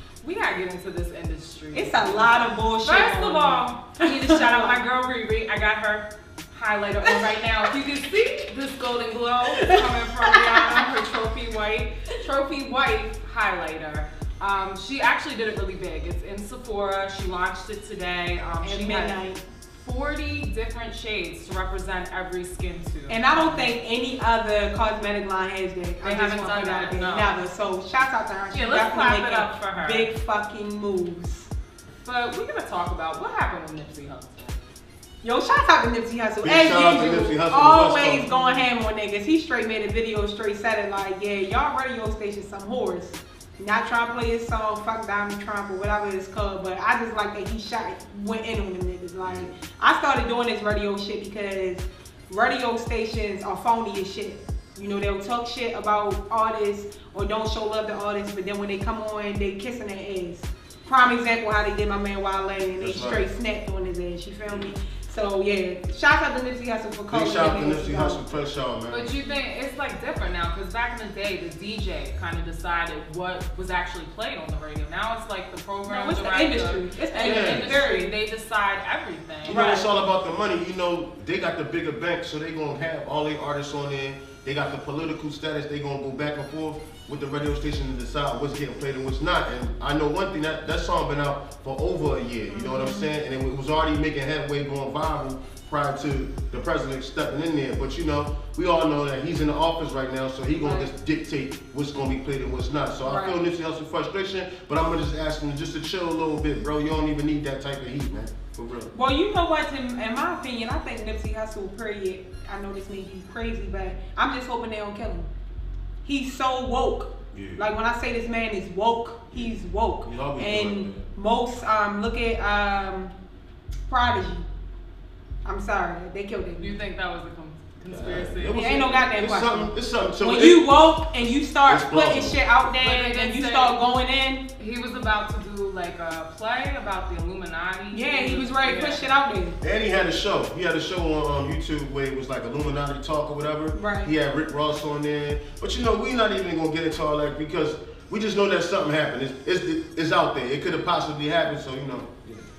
We gotta get into this industry. It's a lot of bullshit. First of all, I need to shout out my girl Riri. I got her highlighter on right now. If you can see this golden glow coming from Rihanna, her trophy white, trophy white highlighter. Um, she actually did it really big. It's in Sephora. She launched it today. Um, she midnight. 40 different shades to represent every skin tone. And I don't think any other cosmetic line has that. I They haven't done that, no. Never. So shout out to her. She Yeah, let's definitely clap it up for her. Big fucking moves. But we're gonna talk about what happened with Nipsey Hussle. Yo, shout out to Nipsey Hussle. Big As shout out to usual, Hussle, always going ham on niggas. He straight made a video, straight said it like, yeah, y'all radio station some whores. Not trying to play his song, fuck Diamond Trump or whatever it's called, but I just like that he shot, went in on them niggas. Like, I started doing this radio shit because radio stations are phony as shit. You know, they'll talk shit about artists or don't show love to artists, but then when they come on, they kissing their ass. Prime example how they did my man Wale and they That's right. straight snapped on his ass. You feel me? So yeah, shout out to Nipsey Hussle for calling. Big shout out to them Nipsey niggas Hussle, out. fresh show, man. But you think it's like different now because back in the day, the DJ kind of decided what was actually played on the radio. Now it's like the program No, it's the director industry. It's the and Yeah. the industry. They decide everything. You know, it's all about the money. You know, they got the bigger bank, so they gonna have all their artists on there. They got the political status. They gonna go back and forth with the radio station to decide what's getting played and what's not. And I know one thing that that song been out for over a year. You know what I'm saying? And it was already making headway, going viral prior to the president stepping in there. But you know, we all know that he's in the office right now, so he gonna Right. just dictate what's gonna be played and what's not. So I feel Right. Nipsey Hussle frustration, but I'm gonna just ask him just to chill a little bit, bro. You don't even need that type of heat, man. For real. Well, you know what? In, in my opinion, I think Nipsey Hussle, period. I know this makes you crazy, but I'm just hoping they don't kill him. He's so woke. Yeah. Like when I say this man is woke, he's woke. He's always been like and most um look at um Prodigy. I'm sorry, they killed him. You think that was a con- conspiracy? It was- ain't no goddamn it's question. something, it's something to when it. you woke and you start putting shit out there they and did you say- start going in, He was about to do like a play about the Illuminati. yeah, he was ready to put shit out there. And he had a show. He had a show on um, YouTube where it was like Illuminati talk or whatever. Right. He had Rick Ross on there. But you know, we're not even gonna get into all that because we just know that something happened. It's, it's, it's out there. It could have possibly happened. So you know.